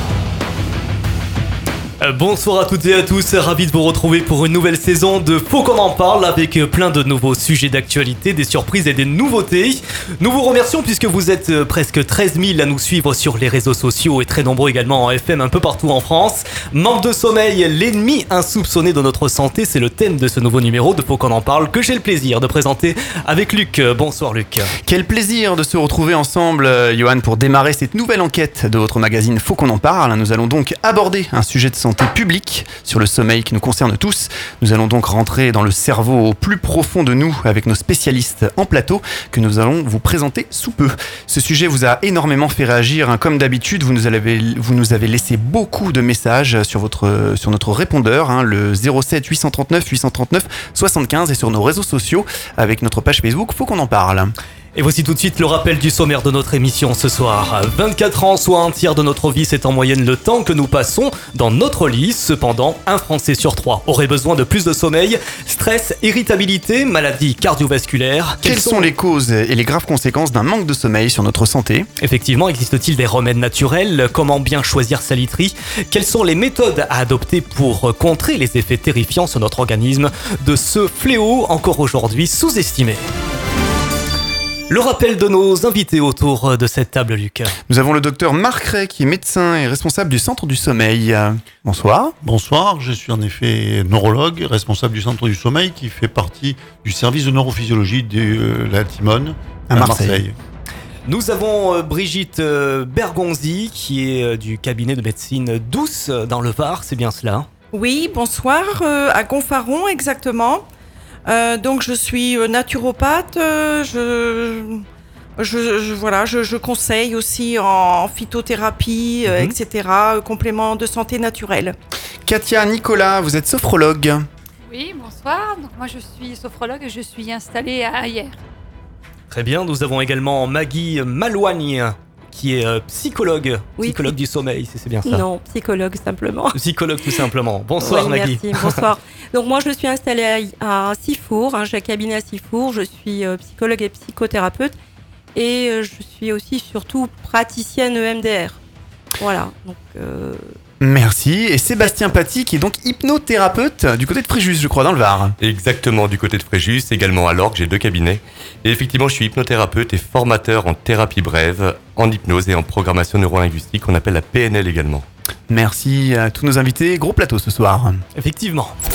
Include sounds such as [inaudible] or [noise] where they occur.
Euh, bonsoir à toutes et à tous, ravi de vous retrouver pour une nouvelle saison de Faut qu'on en parle avec euh, plein de nouveaux sujets d'actualité, des surprises et des nouveautés. Nous vous remercions puisque vous êtes euh, presque 13 000 à nous suivre sur les réseaux sociaux et très nombreux également en FM un peu partout en France. Manque de sommeil, l'ennemi insoupçonné de notre santé, c'est le thème de ce nouveau numéro de Faut qu'on en parle que j'ai le plaisir de présenter avec Luc. Bonsoir Luc. Quel plaisir de se retrouver ensemble, Johan, pour démarrer cette nouvelle enquête de votre magazine Faut qu'on en parle. Nous allons donc aborder un sujet de santé publique sur le sommeil qui nous concerne tous. Nous allons donc rentrer dans le cerveau au plus profond de nous avec nos spécialistes en plateau que nous allons vous présenter sous peu. Ce sujet vous a énormément fait réagir. hein. Comme d'habitude, vous, nous avez- vous nous avez laissé beaucoup de messages sur, votre, sur notre répondeur, hein, le 07 839 839 75 et sur nos réseaux sociaux avec notre page Facebook. Faut qu'on en parle. Et voici tout de suite le rappel du sommaire de notre émission ce soir. 24 ans, soit un tiers de notre vie, c'est en moyenne le temps que nous passons dans notre lit. Cependant, un Français sur trois aurait besoin de plus de sommeil. Stress, irritabilité, maladies cardiovasculaires. Quelles sont les causes et les graves conséquences d'un manque de sommeil sur notre santé? Effectivement, existe-t-il des remèdes naturels? Comment bien choisir sa literie? Quelles sont les méthodes à adopter pour contrer les effets terrifiants sur notre organisme? De ce fléau encore aujourd'hui sous-estimé le rappel de nos invités autour de cette table, Luc. Nous avons le docteur Marc Ray qui est médecin et responsable du centre du sommeil. Bonsoir. Bonsoir, je suis en effet neurologue, responsable du centre du sommeil qui fait partie du service de neurophysiologie de euh, la Timone À Marseille. Nous avons euh, Brigitte euh, Bergonzi qui est du cabinet de médecine douce dans le Var, c'est bien cela? Oui, bonsoir, euh, à Gonfaron exactement. Euh, donc je suis euh, naturopathe, euh, je, je, je- voilà, je, je conseille aussi en phytothérapie, euh, Mhm. etc., complément de santé naturelle. Katia Nicolas, vous êtes sophrologue. Oui, bonsoir. Donc moi je suis sophrologue et je suis installée à Hier. Très bien, nous avons également Maggie Malouagne qui est euh, psychologue, Oui. psychologue du sommeil, si c'est bien ça. Non, psychologue simplement. Psychologue tout simplement. [laughs] Bonsoir Oui, Maggie. Merci, bonsoir. Donc moi je suis installée à, à Sifour, hein, j'ai un cabinet à Sifour, je suis euh, psychologue et psychothérapeute et euh, je suis aussi surtout praticienne EMDR. Voilà, donc Merci. Et Sébastien Paty qui est donc hypnothérapeute du côté de Fréjus, je crois, dans le Var. Exactement, du côté de Fréjus, également à l'Orgue, j'ai deux cabinets. Et effectivement, je suis hypnothérapeute et formateur en thérapie brève, en hypnose et en programmation neurolinguistique, qu'on appelle la PNL également. Merci à tous nos invités. Gros plateau ce soir. Effectivement.